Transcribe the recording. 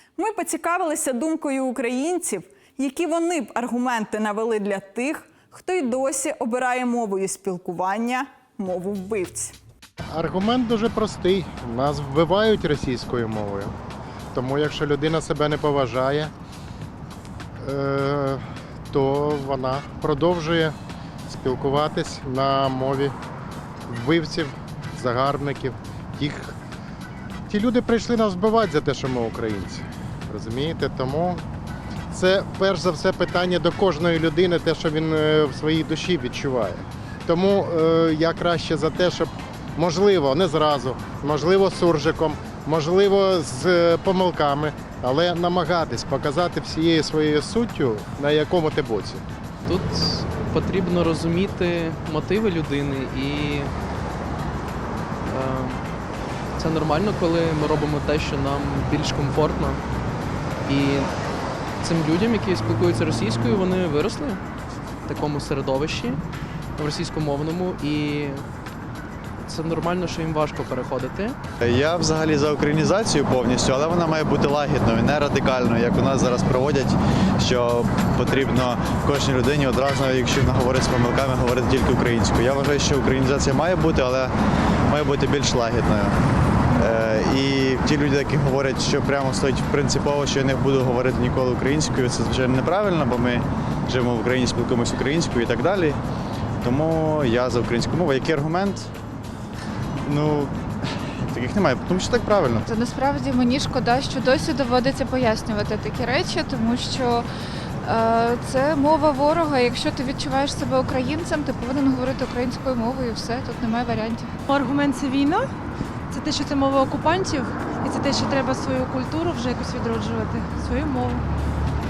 Ми поцікавилися думкою українців, які вони б аргументи навели для тих, хто й досі обирає мовою спілкування мову вбивць. Аргумент дуже простий. Нас вбивають російською мовою. Тому якщо людина себе не поважає, е, то вона продовжує спілкуватись на мові вбивців, загарбників. Тих, ті люди прийшли нас вбивати за те, що ми українці. Розумієте? Тому це перш за все питання до кожної людини, те, що він е, в своїй душі відчуває. Тому е, я краще за те, щоб можливо, не зразу, можливо, суржиком, можливо, з е, помилками, але намагатись показати всією своєю суттю, на якому ти боці. Тут потрібно розуміти мотиви людини і е, це нормально, коли ми робимо те, що нам більш комфортно. І цим людям, які спілкуються російською, вони виросли в такому середовищі, в російськомовному, і це нормально, що їм важко переходити. Я взагалі за українізацію повністю, але вона має бути лагідною, не радикальною, як у нас зараз проводять, що потрібно кожній людині одразу, якщо вона говорить з помилками, говорити тільки українською. Я вважаю, що українізація має бути, але має бути більш лагідною. Е, І ті люди, які говорять, що прямо стоїть принципово, що я не буду говорити ніколи українською, це звичайно неправильно, бо ми живемо в Україні, спілкуємося українською і так далі. Тому я за українську мову. Який аргумент? Ну, таких немає, тому що так правильно. Та насправді мені шкода, що досі доводиться пояснювати такі речі, тому що е, це мова ворога. Якщо ти відчуваєш себе українцем, ти повинен говорити українською мовою, і все тут немає варіантів. Аргумент це війна, це те, що це мова окупантів, і це те, що треба свою культуру вже якось відроджувати, свою мову.